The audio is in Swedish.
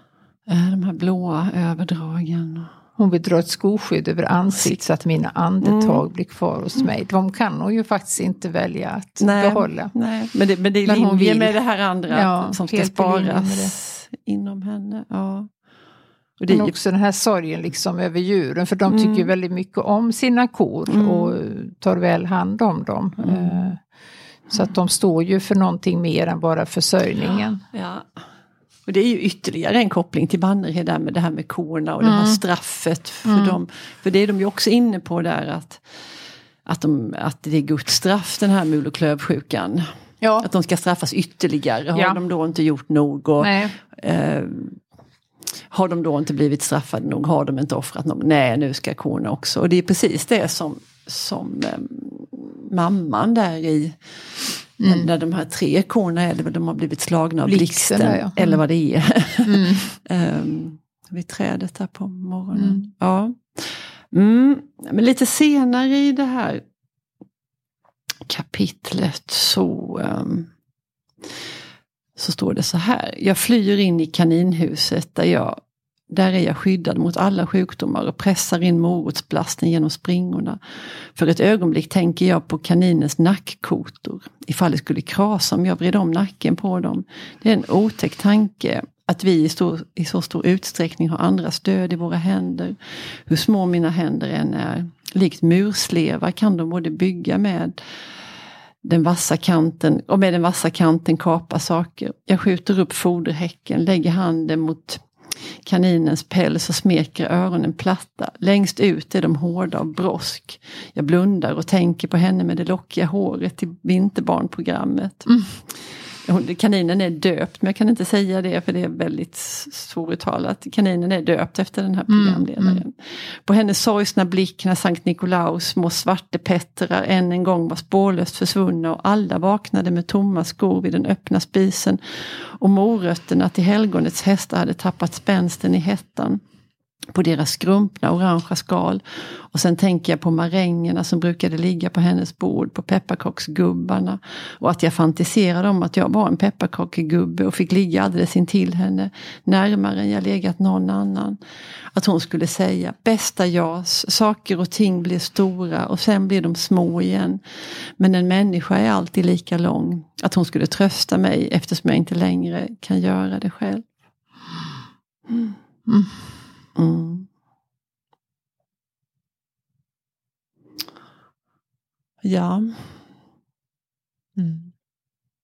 Eh, De här blåa överdragen. Hon vill dra ett skoskydd över ansiktet så att mina andetag blir kvar hos mig. De kan hon ju faktiskt inte välja att behålla. Nej, men det, men det är Men hon linje vill. med det här andra Ja, som ska sparas inom henne. Ja. Och det är Men ju, också den här sorgen liksom över djuren. För de tycker ju väldigt mycket om sina kor Mm. och tar väl hand om dem. Eh, Så att de står ju för någonting mer än bara försörjningen. ja. Och det är ju ytterligare en koppling till Bannerhed där med det här med korna och det Mm. här straffet för dem. För det är de ju också inne på där att, att, de, att det är Guds straff den här mul och klövsjukan. Ja. Att de ska straffas ytterligare. Har Ja. de då inte gjort nog? Och, eh, har de då inte blivit straffade nog? Har de inte offrat nog? Nej, nu ska korna också. Och det är precis det som, som eh, mamman där i Mm. när de här tre korna är det väl de har blivit slagna av Blixten, blixten. ja. Mm. Eller vad det är. Ehm, vid trädet där på morgonen. Mm. Ja. Mm. Men lite senare i det här kapitlet så, ehm, så står det så här. Jag flyr in i kaninhuset där jag där är jag skyddad mot alla sjukdomar och pressar in morotsblasten genom springorna. För ett ögonblick tänker jag på kaninens nackkotor. Ifall det skulle krasa om jag vred om nacken på dem. Det är en otäck tanke att vi i, stor, i så stor utsträckning har andra stöd i våra händer. Hur små mina händer än är. Likt murslevar kan de både bygga med den vassa kanten och med den vassa kanten kapa saker. Jag skjuter upp foderhäcken, lägger handen mot kaninens päls och smeker öronen platta. Längst ut är de hårda av brosk. Jag blundar och tänker på henne med det lockiga håret i Vinterbarnprogrammet. Mm kaninen är döpt, men jag kan inte säga det för det är väldigt svåruttalat. Kaninen är döpt efter den här programledaren. På hennes sorgsna blick när Sankt Nikolaus små svartepettrar än en gång var spårlöst försvunna och alla vaknade med tomma skor vid den öppna spisen. Och morötterna till helgonets hästar hade tappat spänsten i hettan på deras skrumpna orangea skal. Och sen tänker jag på marängerna som brukade ligga på hennes bord, på pepparkaksgubbarna. Och att jag fantiserade om att jag var en pepparkakegubbe och fick ligga alldeles intill henne, närmare än jag legat någon annan. Att hon skulle säga, bästa Jas, saker och ting blir stora och sen blir de små igen. Men en människa är alltid lika lång. Att hon skulle trösta mig eftersom jag inte längre kan göra det själv. Mm. mm. Ja.